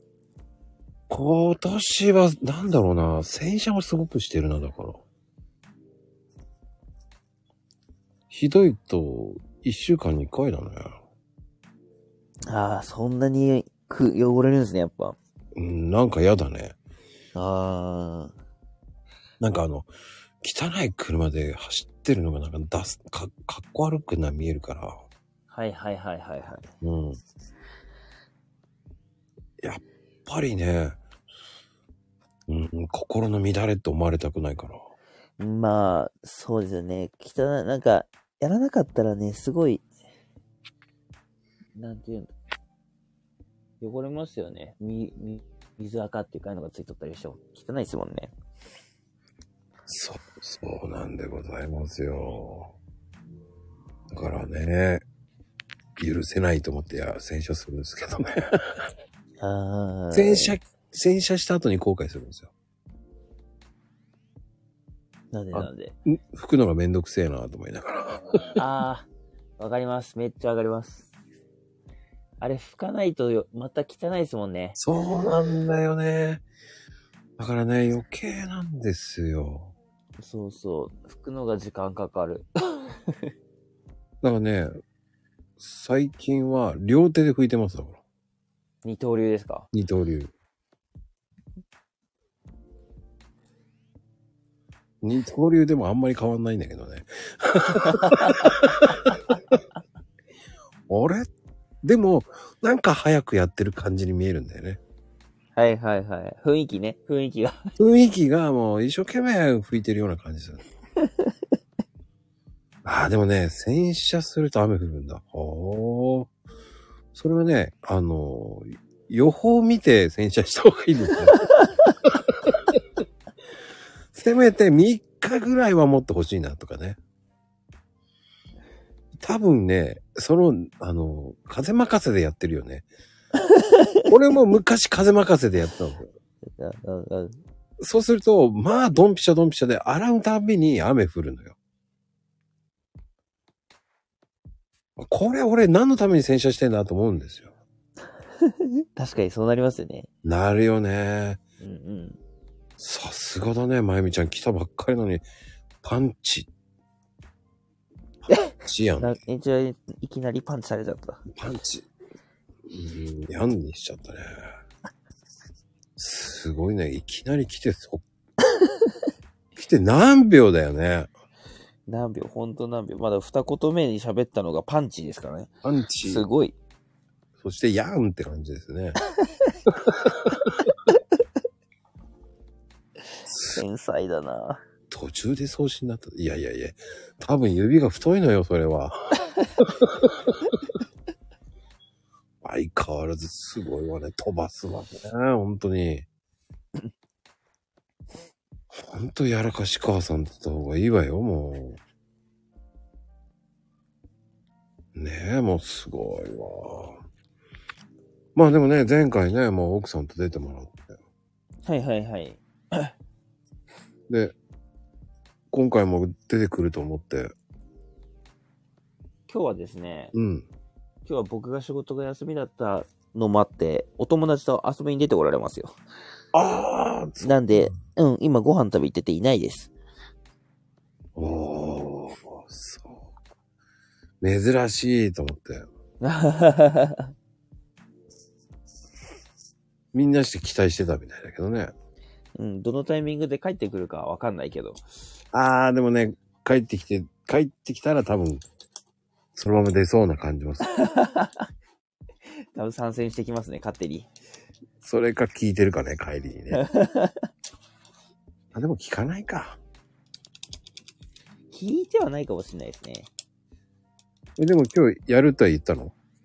今年は、なんだろうな、洗車もすごくしてるな、だから。ひどいと、一週間に一回だね。ああ、そんなにく汚れるんですね、やっぱ。うん、なんか嫌だね。ああ。なんかあの、汚い車で走ってるのがなんか出す、か、かっこ悪くな、見えるから。はいはいはいはいはい。うん。やっぱりね、うん、心の乱れって思われたくないから。まあ、そうですよね。汚い、なんか、やらなかったらね、すごい、なんていうの、汚れますよね。み、み、水垢っていうかいうのがついとったりしても、汚いですもんね。そう、そうなんでございますよ。だからね、許せないと思って、いや、洗車するんですけどね。ああ。洗車、洗車した後に後悔するんですよ。なんであなんで。ん拭くのがめんどくせえなと思いながら。ああ、わかります。めっちゃわかります。あれ、拭かないとよ、また汚いですもんね。そうなんだよね。だからね、余計なんですよ。そうそう。拭くのが時間かかる。だからね、最近は両手で拭いてますだから。二刀流ですか二刀流。二刀流でもあんまり変わんないんだけどね。あれでも、なんか早くやってる感じに見えるんだよね。はいはいはい。雰囲気ね。雰囲気が。雰囲気がもう一生懸命吹いてるような感じする。ああ、でもね、洗車すると雨降るんだ。ほー。それはね、あの、予報を見て洗車した方がいいですね。せめて3日ぐらいは持ってほしいなとかね。多分ね、その、あの、風任せでやってるよね。俺も昔風任せでやったの。うんうんうんそうすると、まあ、ドンピシャドンピシャで、洗うたびに雨降るのよ。これ、俺、何のために洗車してんだと思うんですよ。確かにそうなりますよね。なるよね。うんうん。さすがだね、まゆみちゃん。来たばっかりなのに、パンチ。パンチやん。な一応、いきなりパンチされちゃった。パンチ。うん、やんにしちゃったね。すごいね。いきなり来て、そ、来て何秒だよね。何秒、ほんと何秒。まだ二言目に喋ったのがパンチですからね。パンチ。すごい。そして、やんって感じですね。 繊細だな。途中で送信になった。いやいやいや、多分指が太いのよ、それは。 相変わらずすごいわね。飛ばすわね。本当に。ほんとやらかし母さんだった方がいいわよ、もう。ねえ、もうすごいわ。まあでもね、前回ね、もう奥さんと出てもらって。はいはいはい。で、今回も出てくると思って。今日はですね、うん。今日は僕が仕事が休みだったのもあって、お友達と遊びに出ておられますよ。ああなんで、うん、今ご飯食べ行ってていないです。 おおそう。珍しいと思って。みんなして期待してたみたいだけどね。うん、どのタイミングで帰ってくるかわかんないけど。ああ、でもね、帰ってきて、帰ってきたら多分、そのまま出そうな感じ もする。多分参戦してきますね、勝手に。それか聞いてるかね、帰りに ね。あ、でも聞かないか。聞いてはないかもしれないですね。えでも今日やるとは言ったの今